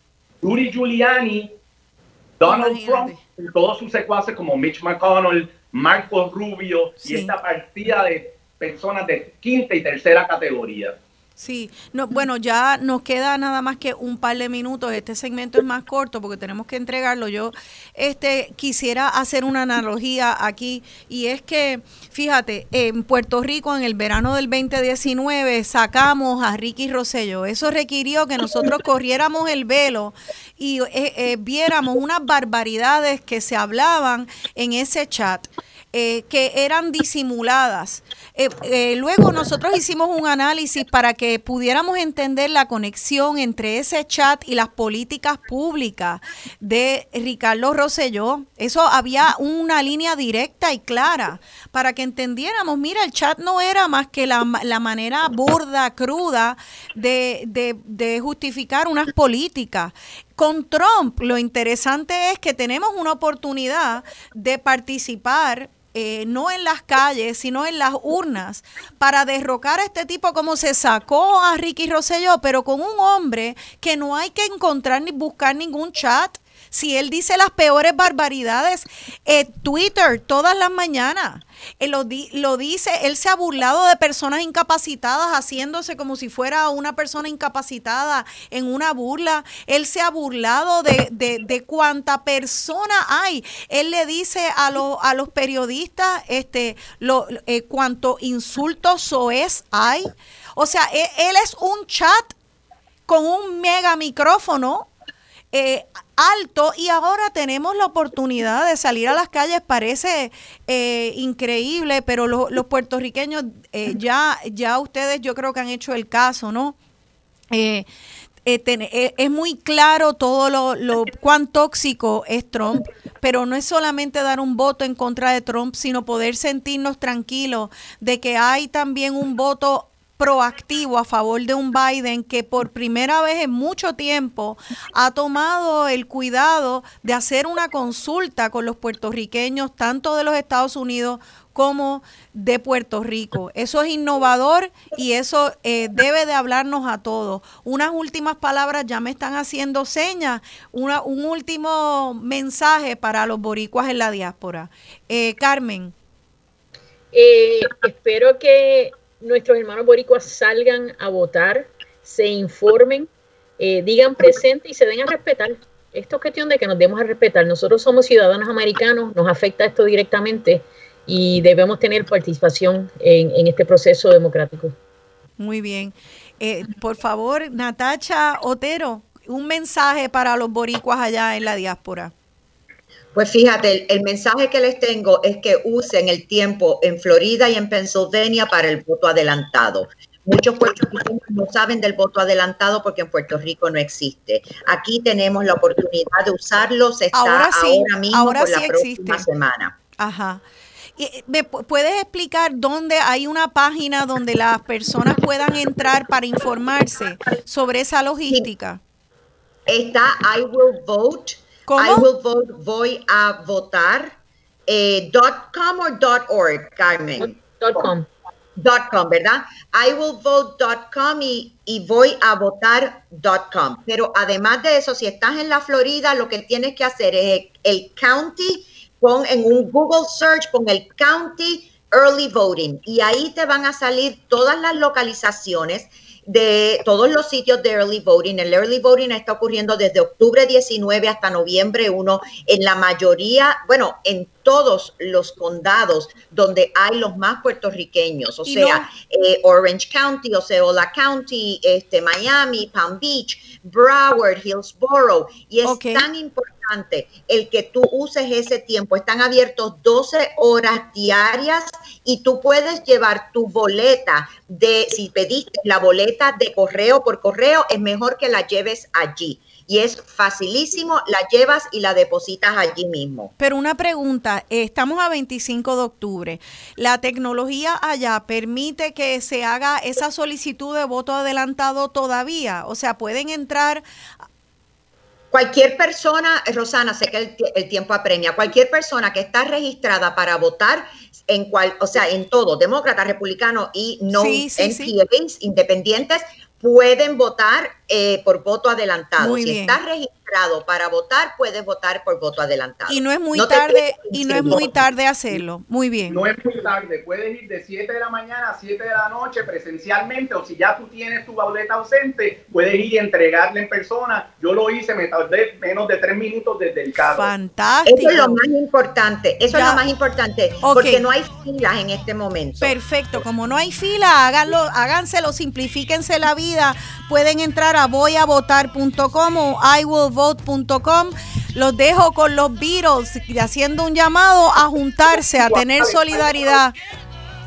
Rudy Giuliani, Donald Trump, todos sus secuaces como Mitch McConnell, Marco Rubio y esta partida de personas de quinta y tercera categoría. Sí, no, bueno, ya nos queda nada más que un par de minutos. Este segmento es más corto porque tenemos que entregarlo. Yo este, quisiera hacer una analogía aquí y es que, fíjate, en Puerto Rico en el verano del 2019 sacamos a Ricky Rosello. Eso requirió que nosotros corriéramos el velo y eh, eh, viéramos unas barbaridades que se hablaban en ese chat. Eh, que eran disimuladas. Eh, eh, luego nosotros hicimos un análisis para que pudiéramos entender la conexión entre ese chat y las políticas públicas de Ricardo Rosselló. Eso había una línea directa y clara para que entendiéramos, mira, el chat no era más que la, la manera burda, cruda de, de, de justificar unas políticas con Trump lo interesante es que tenemos una oportunidad de participar eh, no en las calles, sino en las urnas, para derrocar a este tipo como se sacó a Ricky Rosselló, pero con un hombre que no hay que encontrar ni buscar ningún chat. Si él dice las peores barbaridades, eh, Twitter todas las mañanas. Él lo, di- lo dice, él se ha burlado de personas incapacitadas, haciéndose como si fuera una persona incapacitada en una burla. Él se ha burlado de, cuánta persona hay. Él le dice a, los periodistas este, lo, eh, cuánto insultos soez hay. O sea, él, él es un chat con un mega micrófono eh, alto y ahora tenemos la oportunidad de salir a las calles. Parece eh, increíble, pero lo- los puertorriqueños eh, ya, ya ustedes yo creo que han hecho el caso, ¿no? Eh, eh, eh, es muy claro todo lo, lo cuán tóxico es Trump, pero no es solamente dar un voto en contra de Trump, sino poder sentirnos tranquilos de que hay también un voto proactivo a favor de un Biden que por primera vez en mucho tiempo ha tomado el cuidado de hacer una consulta con los puertorriqueños, tanto de los Estados Unidos como de Puerto Rico. Eso es innovador y eso eh, debe de hablarnos a todos. Unas últimas palabras ya me están haciendo señas, un último mensaje para los boricuas en la diáspora. Eh, Carmen. Eh, espero que nuestros hermanos boricuas salgan a votar, se informen, eh, digan presente y se den a respetar. Esto es cuestión de que nos demos a respetar. Nosotros somos ciudadanos americanos, nos afecta esto directamente y debemos tener participación en, este proceso democrático. Muy bien. Eh, por favor, Natacha Otero, un mensaje para los boricuas allá en la diáspora. Pues fíjate, el, el mensaje que les tengo es que usen el tiempo en Florida y en Pennsylvania para el voto adelantado. Muchos puertorriqueños no saben del voto adelantado porque en Puerto Rico no existe. Aquí tenemos la oportunidad de usarlo, se está Ahora ahora, sí, mismo ahora por sí la próxima existe. semana. Ajá. Eh, ¿Me pu- puedes explicar dónde hay una página donde las personas puedan entrar para informarse sobre esa logística? Está I will vote. ¿Cómo? I will vote, voy a votar. Eh, dot .com o dot .org, Carmen? Dot com. Dot .com, ¿verdad? I will vote.com y, y voy a votar.com. Pero además de eso, si estás en la Florida, lo que tienes que hacer es el county, pon en un Google search, pon el county early voting y ahí te van a salir todas las localizaciones de todos los sitios de early voting. El early voting está ocurriendo desde octubre 19 hasta noviembre 1 en la mayoría, bueno, en todos los condados donde hay los más puertorriqueños, o sea, no- eh, Orange County, Osceola County, este, Miami, Palm Beach, Broward, Hillsborough, y es tan importante el que tú uses ese tiempo. Están abiertos 12 horas diarias y tú puedes llevar tu boleta de, si pediste la boleta de correo por correo, es mejor que la lleves allí. Y es facilísimo, la llevas y la depositas allí mismo. Pero una pregunta, estamos a 25 de octubre. ¿La tecnología allá permite que se haga esa solicitud de voto adelantado todavía? O sea, pueden entrar Cualquier persona, Rosana, sé que el tiempo apremia, cualquier persona que está registrada para votar en cual, o sea, en todo, demócrata, republicano y no Sí, sí, sí. NPAs, independientes, pueden votar eh, por voto adelantado. Muy si bien. estás registrado para votar, puedes votar por voto adelantado. y no es muy No tarde y no es muy tarde hacerlo. Muy bien. No es muy tarde, puedes ir de 7 de la mañana a 7 de la noche presencialmente o si ya tú tienes tu boleta ausente, puedes ir y entregarla en persona. Yo lo hice, me tardé menos de 3 minutos desde el carro. Fantástico. Eso es lo más importante, eso Ya. es lo más importante, porque no hay filas en este momento. Perfecto, como no hay fila, háganlo, háganselo, simplifíquense la vida. Pueden entrar a voyavotar.com o iwillvote.com. Los dejo con los Beatles haciendo un llamado a juntarse, a tener solidaridad.